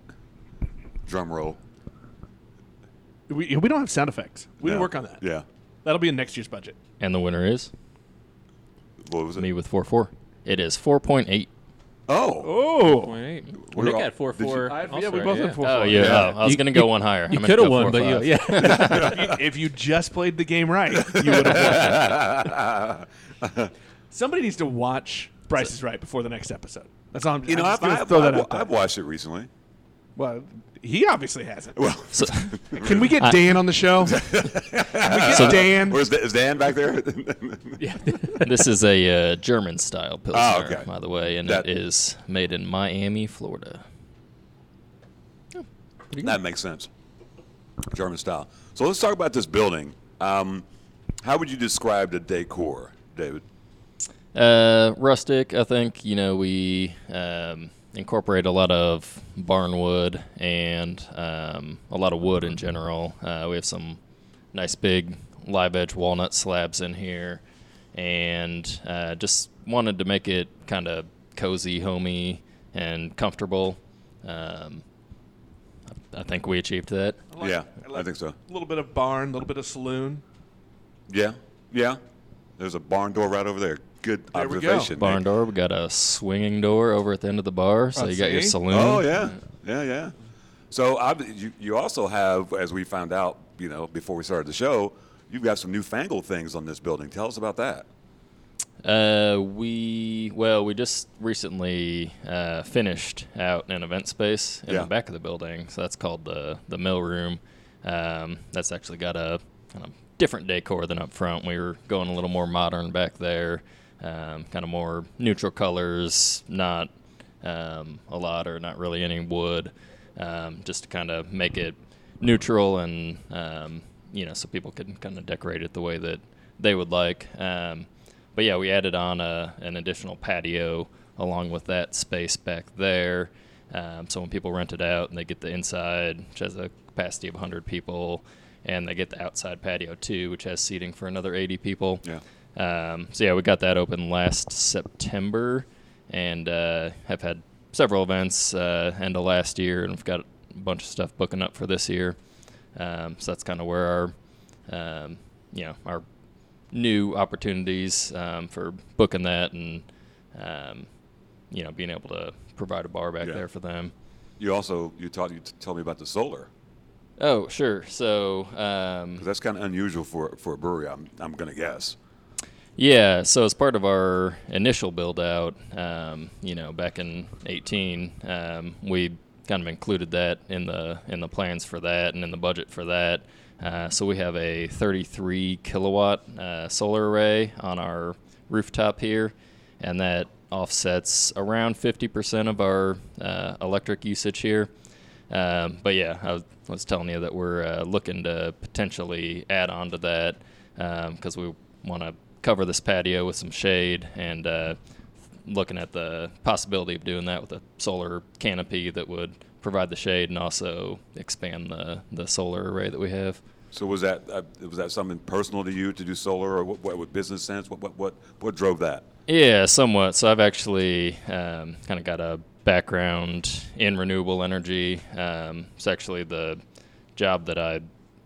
Drum roll. We, we don't have sound effects. We No. didn't work on that. Yeah. That'll be in next year's budget. And the winner is What was it? me with four four. It is four point eight. Oh. Oh, 4.8. We're Nick all- had 4.4. did you- I- yeah, also, we both yeah. had four Oh four. yeah, Yeah. oh, I was You- gonna go you- one higher. You I meant could to have go won, four but or you, five. yeah. if you just played the game right, you would have won. Somebody needs to watch Bryce is Right before the next episode. That's all I'm. You know, I'm I've, just gonna I've- throw that I've- out there. I've watched it recently. Well, he obviously hasn't. Well, So, Can we get I- Dan on the show? Can we get Dan? where's Dan, is Dan back there? this is a uh, German style pilsner, Ah, okay. by the way, and That- it is made in Miami, Florida. that makes sense. German style. So let's talk about this building. Um, how would you describe the decor, David? Uh, rustic, I think. You know, we um, incorporate a lot of barn wood and um, a lot of wood in general. Uh, we have some nice big live edge walnut slabs in here, and uh, just wanted to make it kind of cozy, homey, and comfortable. Um, I- I think we achieved that. yeah, I think so. A little bit of barn, a little bit of saloon. Yeah, yeah. There's a barn door right over there. Good There we go. observation. Nick. Barn door. We got a swinging door over at the end of the bar, so Oh, you got your see? saloon. Oh yeah, yeah, yeah. So I, you, you also have, as we found out, you know, before we started the show, you've got some newfangled things on this building. Tell us about that. Uh, we well, we just recently uh, finished out an event space in Yeah. the back of the building, so that's called the the mill room. Um, that's actually got a kind of different decor than up front. We were going a little more modern back there, um, kind of more neutral colors, not um, a lot or not really any wood, um, just to kind of make it neutral and um, you know so people could kind of decorate it the way that they would like. Um, but yeah, we added on a, an additional patio along with that space back there. Um, so when people rent it out and they get the inside, which has a capacity of 100 people, and they get the outside patio too, which has seating for another 80 people. Yeah. Um, so yeah, we got that open last September, and uh, have had several events uh, end of last year, and we've got a bunch of stuff booking up for this year. Um, so that's kind of where our, um, you know, our new opportunities um, for booking that, and um, you know, being able to provide a bar back Yeah. there for them. You also you taught you t- told me about the solar Oh, sure. So um, 'cause that's kind of unusual for for a brewery. I'm I'm gonna guess. Yeah, so as part of our initial build out, um, you know, back in 18, um, we kind of included that in the in the plans for that and in the budget for that. Uh, so we have a 33 kilowatt uh, solar array on our rooftop here, and that offsets around 50% of our uh, electric usage here. Um, but yeah, I was- was telling you that we're uh, looking to potentially add on to that because we want to cover this patio with some shade and uh, looking at the possibility of doing that with a solar canopy that would provide the shade and also expand the, the solar array that we have. So was that uh, was that something personal to you to do solar, or what, what with business sense? What what what what drove that? Yeah, somewhat. So I've actually um, kind of got a background in renewable energy. Um, it's actually the job that I